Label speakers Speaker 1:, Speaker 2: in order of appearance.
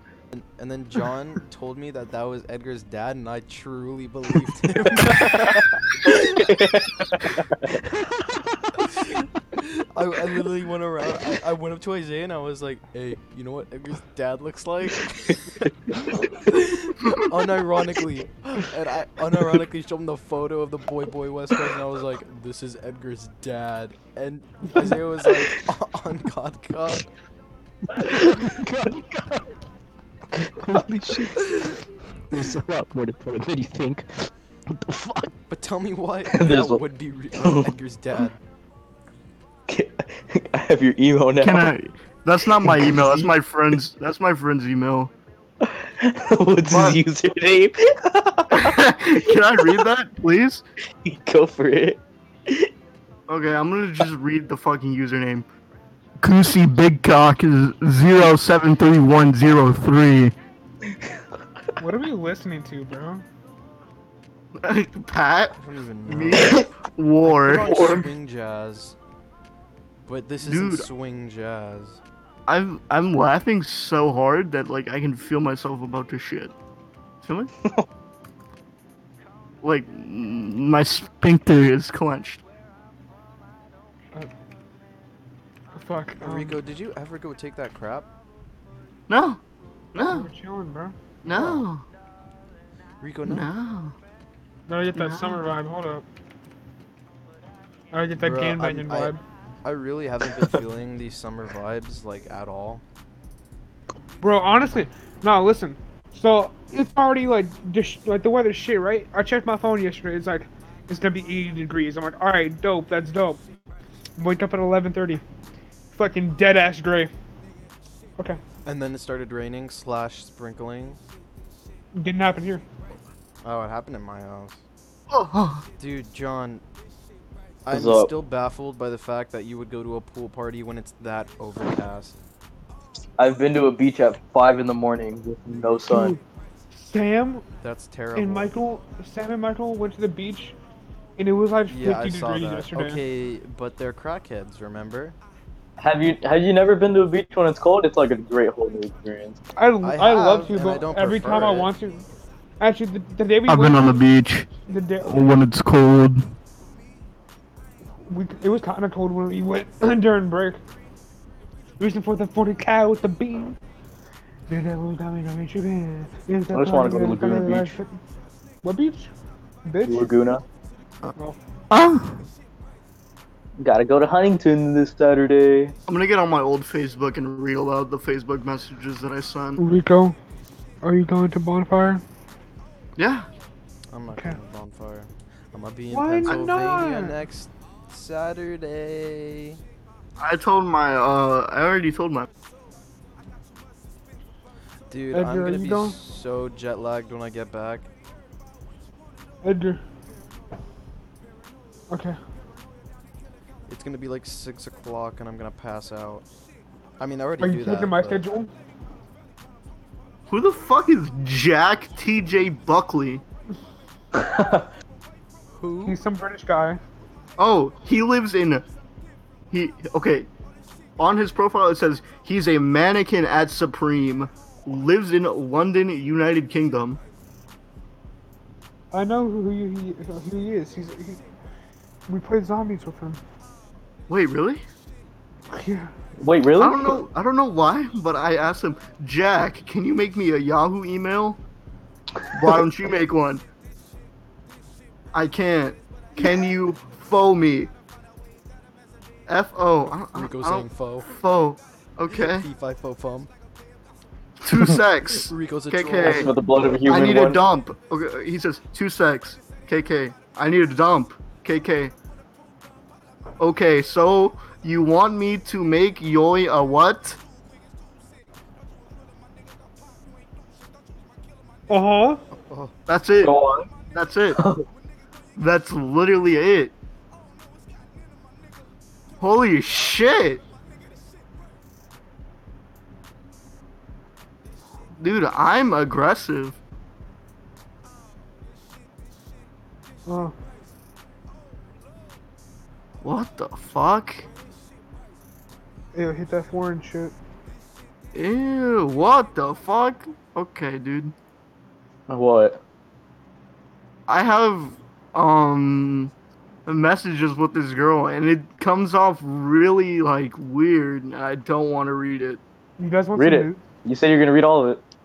Speaker 1: and, and then John told me that that was Edgar's dad, and I truly believed him. I, I literally went around. I, I went up to Isaiah and I was like, "Hey, you know what Edgar's dad looks like?" unironically, and I unironically showed him the photo of the boy boy West Coast, and I was like, "This is Edgar's dad." And Isaiah was like, "Oh, "On God, God."
Speaker 2: Holy shit. There's a lot more to put than you think. What the fuck?
Speaker 1: But tell me why
Speaker 3: There's
Speaker 1: that
Speaker 3: a-
Speaker 1: would be re- uh, Edgar's dad.
Speaker 3: I have your email now.
Speaker 4: Can I? That's not my email. That's my friend's. That's my friend's email.
Speaker 3: What's his username?
Speaker 4: Can I read that, please?
Speaker 3: Go for it.
Speaker 4: Okay, I'm gonna just read the fucking username. Kusi Big Cock is zero seven three one zero three.
Speaker 5: What are we listening to, bro?
Speaker 4: Pat,
Speaker 1: I don't even know.
Speaker 4: me, War.
Speaker 1: I put on swing jazz. But this isn't
Speaker 4: Dude.
Speaker 1: swing jazz.
Speaker 4: I'm I'm laughing so hard that like I can feel myself about to shit. Feel me? like m- my sphincter is clenched.
Speaker 5: Fuck. Um,
Speaker 1: Rico, did you ever go take that crap?
Speaker 4: No,
Speaker 5: no.
Speaker 4: no,
Speaker 5: We're chilling, bro.
Speaker 4: no,
Speaker 1: Rico, no.
Speaker 4: no.
Speaker 5: Gotta get that
Speaker 4: No.
Speaker 5: summer vibe. Hold up. Gotta get that
Speaker 1: Bruh,
Speaker 5: game
Speaker 1: I'm-
Speaker 5: banging
Speaker 1: I-
Speaker 5: vibe.
Speaker 1: I really haven't been feeling these summer vibes like at all.
Speaker 5: Bro, honestly, no, listen. So it's already like dish, like the weather's shit, right? I checked my phone yesterday. It's like it's gonna be 80 degrees. I'm like, all right, dope. That's dope. Wake up at 11:30. Fucking dead ass gray. Okay,
Speaker 1: And then it started raining slash sprinkling.
Speaker 5: didn't happen here.
Speaker 1: Oh, it happened in my house.
Speaker 4: Oh,
Speaker 1: Dude, John,
Speaker 3: What's
Speaker 1: I'm
Speaker 3: up?
Speaker 1: still baffled by the fact that you would go to a pool party when it's that overcast.
Speaker 3: I've been to a beach at five in the morning with no sun.
Speaker 5: Sam
Speaker 1: That's terrible.
Speaker 5: and Michael, Sam and Michael went to the beach, and it was like 50
Speaker 1: yeah, I
Speaker 5: degrees
Speaker 1: saw that.
Speaker 5: yesterday.
Speaker 1: Okay, but they're crackheads, remember?
Speaker 3: Have you have you never been to a beach when it's cold? It's like a great whole new experience.
Speaker 5: I, I, love
Speaker 1: have,
Speaker 5: to,
Speaker 1: and I
Speaker 5: but
Speaker 1: don't
Speaker 5: every
Speaker 1: prefer
Speaker 5: time I
Speaker 1: it.
Speaker 5: want to. Actually, the, the day we
Speaker 4: I've been
Speaker 5: went-
Speaker 4: on the beach
Speaker 5: the day,
Speaker 4: when it's cold.
Speaker 5: we, it was kind of cold when we went during break. Reason for the 40 cow with the bean. I
Speaker 3: I just
Speaker 5: just
Speaker 3: wanna go to Laguna Beach.
Speaker 5: What beach? Bitch?
Speaker 3: Laguna.
Speaker 5: Oh.
Speaker 4: Ah,
Speaker 3: Gotta go to Huntington this Saturday.
Speaker 4: I'm gonna get on my old Facebook and reel out the Facebook messages that I sent.
Speaker 5: Rico, are you going to Bonfire?
Speaker 4: Yeah,
Speaker 1: I'm not
Speaker 5: Okay.
Speaker 1: going to bonfire. I'm gonna be in
Speaker 5: Why
Speaker 1: Pennsylvania
Speaker 5: not?
Speaker 1: next Saturday.
Speaker 4: I told my uh, I already told my.
Speaker 1: Dude,
Speaker 5: Edgar,
Speaker 1: I'm
Speaker 5: are
Speaker 1: gonna
Speaker 5: you
Speaker 1: be
Speaker 5: going?
Speaker 1: so jet lagged when I get back.
Speaker 5: Edgar. Okay.
Speaker 1: It's gonna be like six o'clock and I'm gonna pass out. I mean, I already
Speaker 5: Are
Speaker 1: do
Speaker 5: you
Speaker 1: that.
Speaker 5: taking my
Speaker 1: but-
Speaker 5: schedule?
Speaker 4: Who the fuck is Jack T.J. Buckley?
Speaker 1: Who?
Speaker 5: He's some British guy.
Speaker 4: Oh, he lives in. He okay. On his profile, it says he's a mannequin at Supreme, lives in London, United Kingdom.
Speaker 5: I know who he, he, who he is. He's he, we played zombies with him.
Speaker 4: Wait, really?
Speaker 5: Yeah.
Speaker 3: Wait, really?
Speaker 4: I don't
Speaker 1: Oh.
Speaker 4: know. I don't know why, but I asked him, Jack, can you make me a Yahoo email? Why don't you make one? I can't. Can you fo me? F O. I don't- I
Speaker 1: Rico
Speaker 4: don't- I
Speaker 1: saying
Speaker 4: don't-
Speaker 1: foe.
Speaker 4: Fo. Okay.
Speaker 1: Fee fi fo fum.
Speaker 4: Two sex.
Speaker 1: Rico's a
Speaker 4: KK.
Speaker 1: troll.
Speaker 3: With the blood of a human
Speaker 4: I need
Speaker 3: one.
Speaker 4: a dump. Okay, he says two sex. KK. I need a dump. KK. Okay, so you want me to make Yoi a what?
Speaker 5: Uh huh.
Speaker 4: That's it.
Speaker 3: Go on.
Speaker 4: That's it. That's literally it. Holy shit. Dude, I'm aggressive.
Speaker 5: Oh.
Speaker 4: What the fuck?
Speaker 5: Ew, hit that four and shit.
Speaker 4: Ew, what the fuck? Okay, dude.
Speaker 3: What?
Speaker 4: I have um messages with this girl and it comes off really like weird and I don't want to read it.
Speaker 5: You guys want
Speaker 3: Read
Speaker 5: some
Speaker 3: it.
Speaker 5: nudes?
Speaker 3: You said you're gonna read all of it.